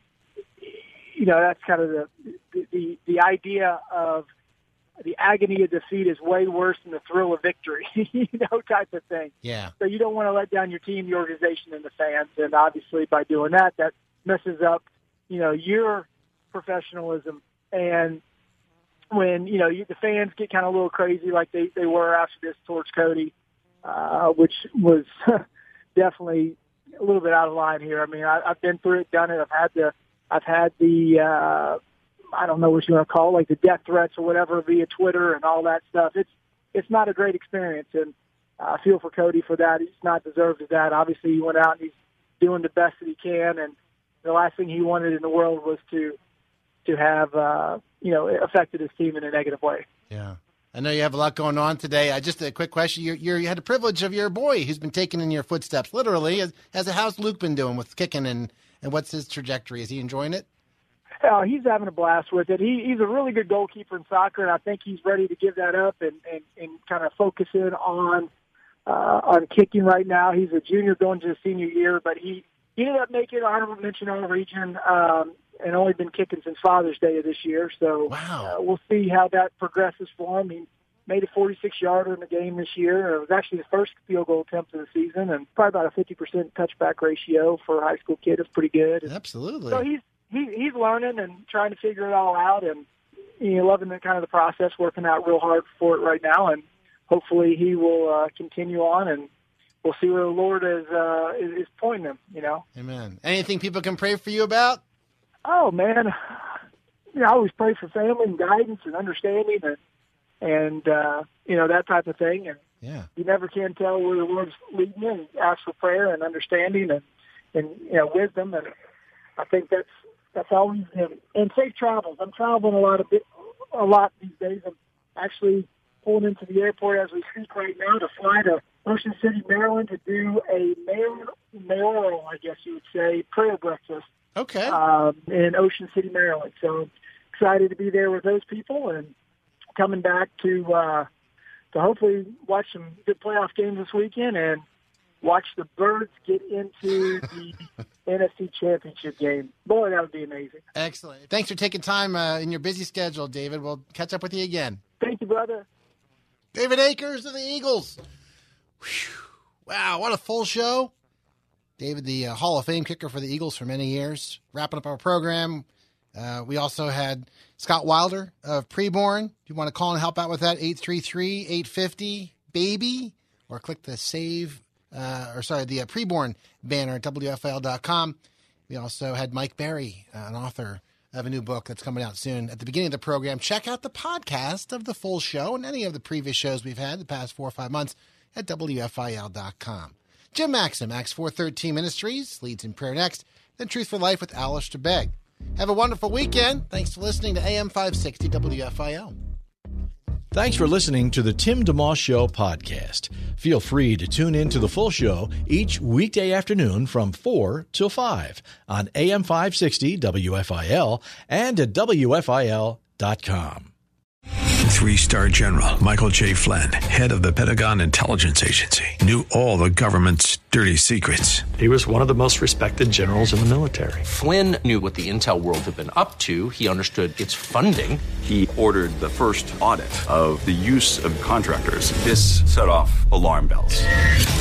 you know, that's kind of the, the, the idea of the agony of defeat is way worse than the thrill of victory, you know, type of thing. Yeah. So you don't want to let down your team, the organization, and the fans. And obviously, by doing that, that messes up, you know, your professionalism. And when you know you, the fans get kind of a little crazy, like they they were after this towards Cody, uh, which was definitely a little bit out of line here. I mean, I, I've been through it, done it. I've had the I've had the uh, I don't know what you want to call it, like the death threats or whatever via Twitter and all that stuff. It's it's not a great experience, and I feel for Cody for that. He's not deserved of that. Obviously, he went out and he's doing the best that he can, and the last thing he wanted in the world was to to have uh, you know affected his team in a negative way. Yeah. I know you have a lot going on today. Uh, just a quick question: you're, you're, you had the privilege of your boy who's been taking in your footsteps, literally. Has, how's Luke been doing with kicking, and and what's his trajectory? Is he enjoying it? Uh, he's having a blast with it. He, he's a really good goalkeeper in soccer, and I think he's ready to give that up and, and, and kind of focus in on uh, on kicking right now. He's a junior going to his senior year, but he, he ended up making honorable mention all region um, and only been kicking since Father's Day of this year. So wow. uh, we'll see how that progresses for him. He made a 46 yarder in the game this year. It was actually his first field goal attempt of the season, and probably about a 50% touchback ratio for a high school kid is pretty good. Absolutely. So he's he, he's learning and trying to figure it all out, and you know, loving the kind of the process, working out real hard for it right now, and hopefully he will uh, continue on, and we'll see where the Lord is, uh, is is pointing him. You know. Amen. Anything people can pray for you about? Oh man, you know, I always pray for family and guidance and understanding, and and uh, you know that type of thing, and yeah, you never can tell where the Lord's leading you. And ask for prayer and understanding, and and you know wisdom, and I think that's that's always him. And safe travels. I'm traveling a lot of bit, a lot these days. I'm actually pulling into the airport as we speak right now to fly to Ocean City, Maryland, to do a mayor, mayoral, I guess you would say, prayer breakfast. Okay. Um, in Ocean City, Maryland. So excited to be there with those people and coming back to uh, to hopefully watch some good playoff games this weekend and watch the Birds get into the NFC Championship game. Boy, that would be amazing. Excellent. Thanks for taking time uh, in your busy schedule, David. We'll catch up with you again. Thank you, brother. David Akers of the Eagles. Whew. Wow, what a full show. David, the uh, Hall of Fame kicker for the Eagles for many years. Wrapping up our program, uh, we also had Scott Wilder of Preborn. If you want to call and help out with that, 833 850 BABY, or click the save, uh, or sorry, the uh, Preborn banner at WFIL.com. We also had Mike Berry, uh, an author of a new book that's coming out soon. At the beginning of the program, check out the podcast of the full show and any of the previous shows we've had the past four or five months at WFIL.com. Jim Maxim, Acts 413 Ministries, leads in prayer next, then Truth for Life with Alistair Begg. Have a wonderful weekend. Thanks for listening to AM 560 WFIL. Thanks for listening to the Tim DeMoss Show podcast. Feel free to tune in to the full show each weekday afternoon from 4 till 5 on AM 560 WFIL and at WFIL.com. Three star general Michael J. Flynn, head of the Pentagon Intelligence Agency, knew all the government's dirty secrets. He was one of the most respected generals in the military. Flynn knew what the intel world had been up to. He understood its funding. He ordered the first audit of the use of contractors. This set off alarm bells.